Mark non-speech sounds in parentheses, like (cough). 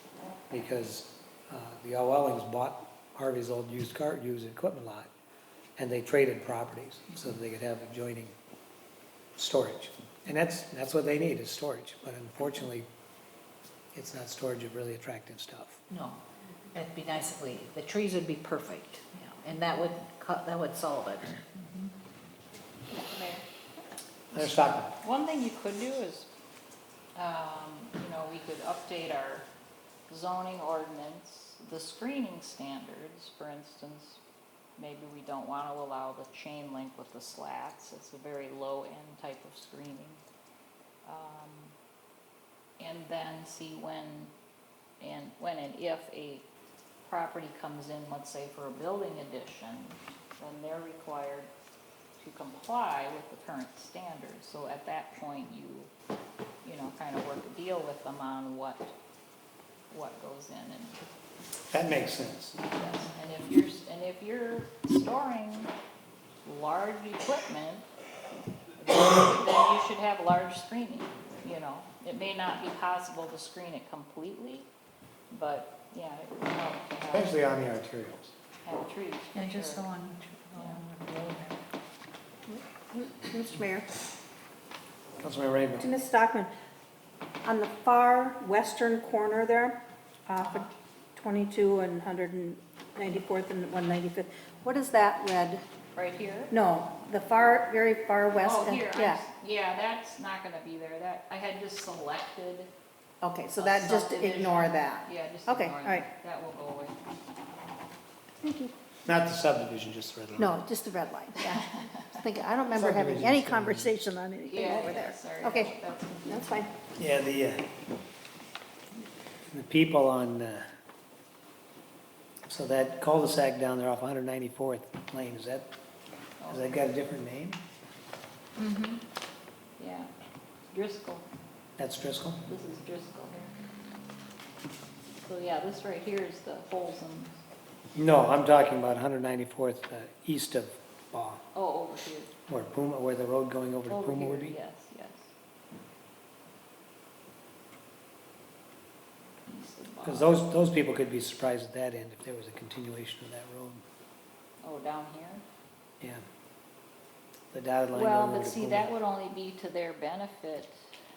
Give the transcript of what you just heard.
because uh, the Owellings bought Harvey's old used car, used equipment lot, and they traded properties so that they could have adjoining storage. And that's, that's what they need, is storage. But unfortunately, it's not storage of really attractive stuff. No, it'd be nice if we, the trees would be perfect, yeah, and that would, co- that would solve it. Mayor, Mayor Stockman? One thing you could do is, um, you know, we could update our zoning ordinance, the screening standards, for instance, maybe we don't want to allow the chain link with the slats, it's a very low-end type of screening. Um, And then see when, and when and if a property comes in, let's say for a building addition, then they're required to comply with the current standards. So at that point, you, you know, kind of work a deal with them on what, what goes in and That makes sense. Yes, and if you're, and if you're storing large equipment, then then you should have large screening, you know? It may not be possible to screen it completely, but, yeah, it would help to have, Especially on the arterials. have trees, for Yeah, just sure. along, along the road. Mr. Mayor, Councilmember Rainville? to Ms. Stockman, on the far western corner there, off of 22 and 194th and 195th, what is that red? Right here? No, the far, very far west. Oh, end- here, I'm Yeah, s- yeah, that's not gonna be there, that, I had just selected, okay, so a that, just subdivision. ignore that. yeah, just Okay, ignore all that, right. that will go away. Not the subdivision, just the red line. No, just the red line, (laughs) yeah. Just thinking, I don't remember having any Subdivision's fine. conversation on anything Yeah, over yeah, there. sorry. Okay, that's- that's fine. Yeah, the, uh, the people on, uh, so that cul-de-sac down there off 194th Lane, is that, Oh. has that got a different name? Mm-hmm. Yeah, Driscoll. That's Driscoll? This is Driscoll here. So yeah, this right here is the Folsom, No, I'm talking about 194th uh, east of Baugh, oh, over here. where Puma, where the road going over to Over Puma would here, be. yes, yes. East of Because Bob. those, those people could be surprised at that end if there was a continuation of that road. Oh, down here? Yeah. The dotted line Well, going over but to see, Puma. that would only be to their benefit,